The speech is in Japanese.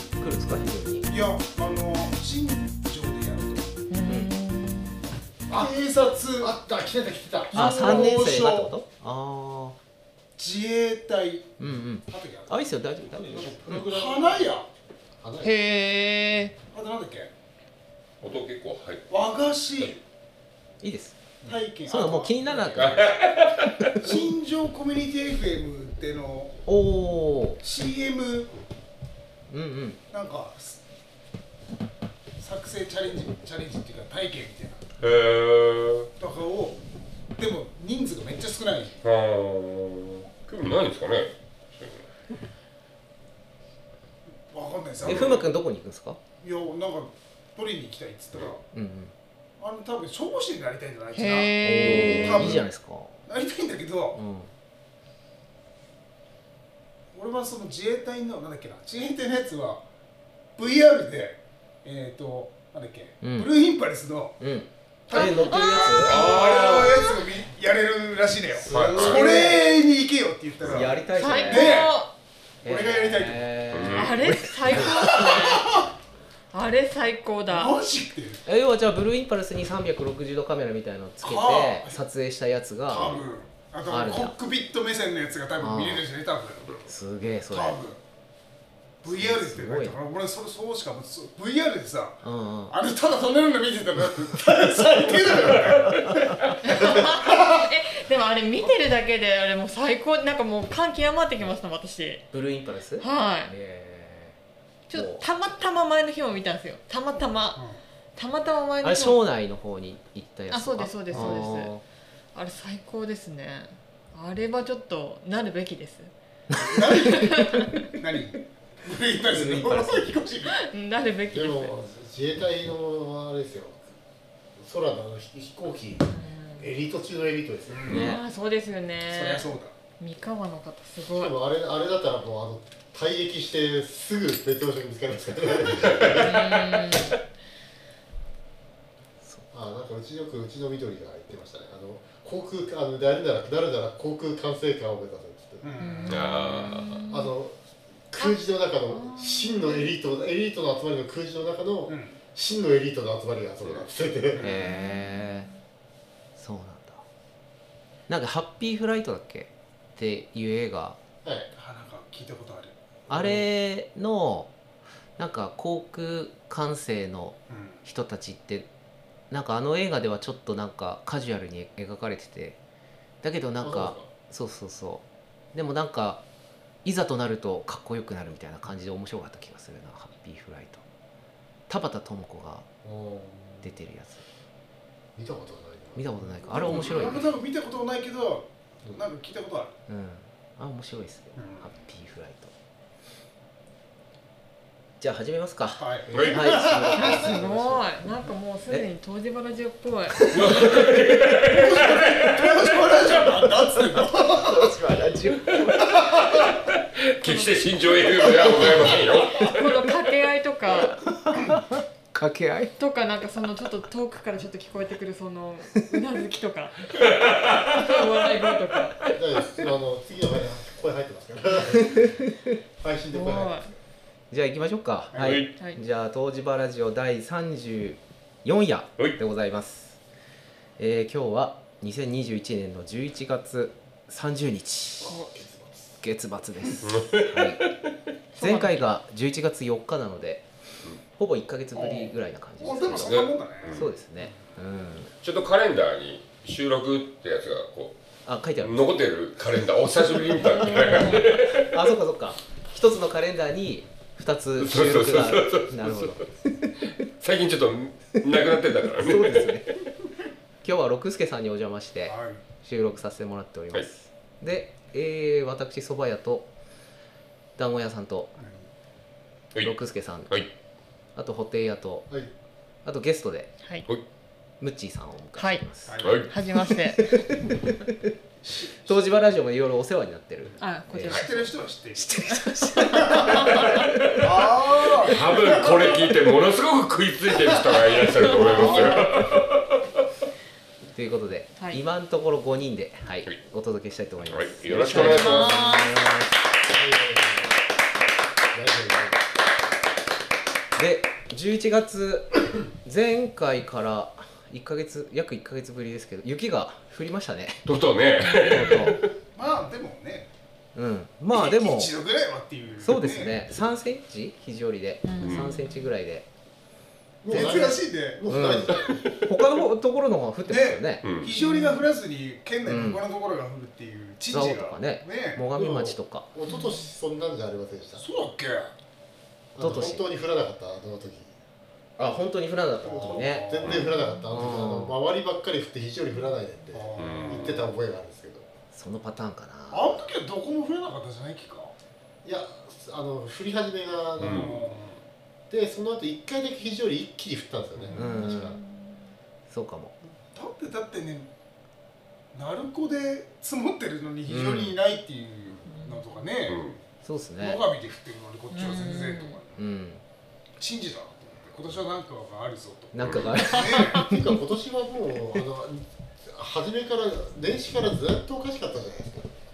来るんですか非常にらいやあの新庄でやるとあ警察あった来てた来てたあ三年生がって消ことあ自衛隊あうんうんあとやるあいいっすよ大丈夫大丈プログラム花屋花夫屋へえあとなんだっけ音結構入る和菓子いいです体験そういうのもう気にならなく新庄コミュニティ FM でのおお CM ーうんうんなんかす作成チャレンジチャレンジっていうか体験みたいなへえとかをでも人数がめっちゃ少ないあー興味ないんですかねわかんないですえふむくんどこに行くんですかいやなんか取りに行きたいっつったらうんうんあの多分消防士になりたいんじゃないかへ多え分いいじゃないですかうななりたいんだけどん俺はその自衛隊のなんだっけな自衛隊のやつは VR でえっ、ー、となんだっけ、うんブルーインパルスのうんあれ乗ってるやあれのやつをみやれるらしいのよつはいこれに行けよって言ったやらりたいです高ねで最俺がやりたいとえうん高あれ最高っすねあれ最高だマジってーえ要はじゃあブルーインパルスに360度カメラみたいのつけてはあ撮影したやつ多が分ああとるんだコックピット目線のやつが多分見れるしね多分すげえそれ多分 VR ですってご書いいてある俺それそうしかもそう VR でさうんうんあれただ飛んでるの見てたら最低だよ えでもあれ見てるだけであれもう最高なんかもう感極まってきましたもん私ブルーインパルスはいえちょっとたまたま前の日も見たんですよたまたまたまたま前ーあのれ日も省内の方に行ったやつあそうですそうですそうですああれ最高ですねあれはちょっとなるべきです 何何ブルーインパルスブルーインのパルス飛 行士うんなるべきでですも自衛隊のあれですよ空のあの飛飛行機エリート中のエリートですよ、ーうんねあーそうですよそりねゃそうだ三河の方すしごいかもあれあれだったらもうあの退役してすぐ別の場所に見つかりますからねあなんかうちよくうちの緑が言ってましたねあの航空あの誰なら誰なら航空管制官を目指せって言っうんて、ああの空自の中の真のエリートエリートの集まりの空自の中のうん真のエリートの集まりが集まるって言っ ててへえそうなんだなんか「ハッピーフライト」だっけっていう映画はいあなんか聞いたことあるあれのなんか航空管制のうん人たちってなんかあの映画ではちょっとなんかカジュアルに描かれててだけどなんあかそうそうそうでもなんかいざとなるとかっこよくなるみたいな感じで面白かった気がするな「ハッピーフライト」田畑智子がそうか出てるやつ見たことないな見たことないかあれ面白い俺ねも多分見たことないけどうんなんか聞いたことあるうんあ面白いですね、うんハッピーフライトじゃあ始めますかははいはいいあすごいなんかもうすでに東芝ラジオっぽいはラジオ 決して新庄 FM ではございませんよこの掛け合いとか掛け合いとかなんかそのちょっと遠くからちょっと聞こえてくるそのうなずきとか笑い声とか大丈夫ですあの次の回で声入ってますから配す信でご声い入はってますじゃあ行きましょうかはい、はいいじゃあ東芝ラジオ第34夜はいでございます、えー今日は2021年の11月30日月末です、はい、前回が11月4日なのでほぼ1か月ぶりぐらいな感じおでもですそねんなもんだねそうですねうんちょっとカレンダーに収録ってやつがこあ書いてあるう残ってるカレンダーお久しぶりに見たみたいなあそっかそっか一つのカレンダーに二つ収録があるなるほど最近ちょっとなくなってたからねそうですね今日は六輔さんにお邪魔してはい収録させてもらっております、で、えー、私蕎麦屋と団子屋さんとはい六輔さんはいあと布袋屋とはいあとゲストではいムッチーさんをお迎えしています、はいはいはじめまして東芝ラジオもいろいろお世話になってるあこちら知ってる人は知ってる知ってる ああ多分こ れ聞いてものすごく食いついてる人がいらっしゃると思いますよでいうことで、はい今のところ5人で、はいはいお届けしたいと思います、はいよろしくお願いしますで11月前回から1ヶ月約1ヶ月ぶりですけど雪が降りましたねとうとうねとうとまあでもねううんまあでも一度ぐらいはっていうそうですね3センチ肘折りで、うん3センチぐらいでもう珍しいねもうないです他のところの方が降ってますよねうん非常にが降らずに県内の他のところが降るっていう知事蔵が、王とかね最上町とか一昨年そんなんじゃありませんでしたそうだっけあの一昨年本当に降らなかったあの時あ本当に降らなかった時ね全然降らなかったあの時うんあの周りばっかり降って肘より降らないでってあ言ーってた覚えがあるんですけどそのパターンかあなの時はどこも降らなかったじゃないっけかいやあの降り始めがあのうんでその後一回だけ肘より一気に降ったんですよねうん確かそうかもだってだってね鳴子で積もってるのに非常にいないっていうのとかうね、んそうです最ね上で降ってるのにこっちは全然とか、うん珍事だなと思って今年は何かがあるぞとなんかがあるねっていうか今年はもうあの初めから年始からずっとおかしかったじゃな